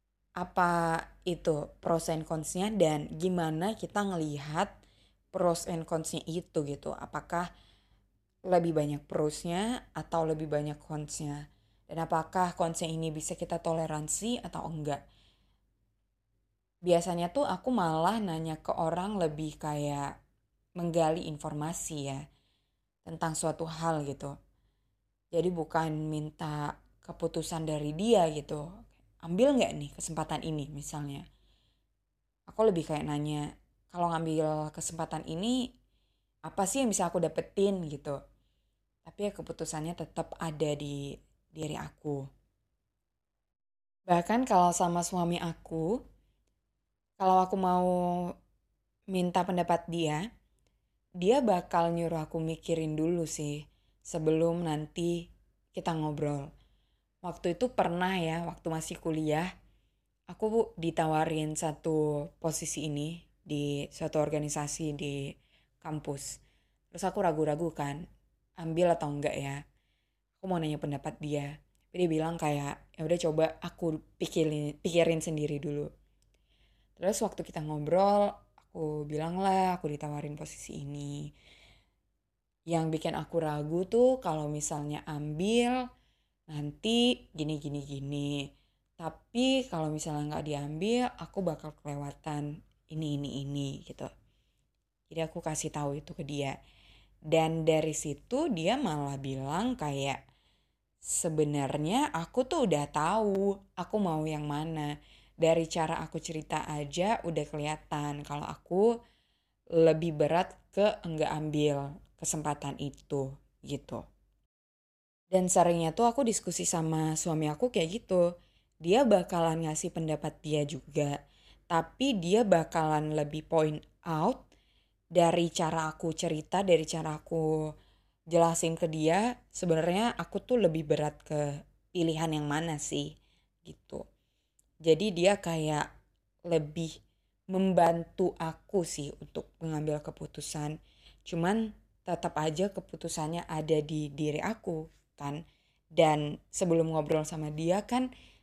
Apa itu pros and consnya dan gimana kita ngelihat pros and consnya itu gitu. Apakah lebih banyak prosnya atau lebih banyak consnya? Dan apakah consnya ini bisa kita toleransi atau enggak? Biasanya tuh aku malah nanya ke orang lebih kayak menggali informasi ya tentang suatu hal gitu. Jadi bukan minta keputusan dari dia gitu. Ambil nggak nih kesempatan ini misalnya? Aku lebih kayak nanya kalau ngambil kesempatan ini apa sih yang bisa aku dapetin gitu. Tapi ya keputusannya tetap ada di diri aku. Bahkan kalau sama suami aku kalau aku mau minta pendapat dia dia bakal nyuruh aku mikirin dulu sih sebelum nanti kita ngobrol. Waktu itu pernah ya waktu masih kuliah aku ditawarin satu posisi ini di suatu organisasi di kampus. Terus aku ragu-ragu kan, ambil atau enggak ya. Aku mau nanya pendapat dia. Tapi dia bilang kayak, ya udah coba aku pikirin, pikirin sendiri dulu. Terus waktu kita ngobrol, aku bilang lah aku ditawarin posisi ini. Yang bikin aku ragu tuh kalau misalnya ambil, nanti gini gini gini. Tapi kalau misalnya nggak diambil, aku bakal kelewatan ini ini ini gitu. Jadi aku kasih tahu itu ke dia. Dan dari situ dia malah bilang kayak sebenarnya aku tuh udah tahu aku mau yang mana. Dari cara aku cerita aja udah kelihatan kalau aku lebih berat ke enggak ambil kesempatan itu gitu. Dan seringnya tuh aku diskusi sama suami aku kayak gitu. Dia bakalan ngasih pendapat dia juga tapi dia bakalan lebih point out dari cara aku cerita, dari cara aku jelasin ke dia, sebenarnya aku tuh lebih berat ke pilihan yang mana sih gitu. Jadi dia kayak lebih membantu aku sih untuk mengambil keputusan. Cuman tetap aja keputusannya ada di diri aku kan. Dan sebelum ngobrol sama dia kan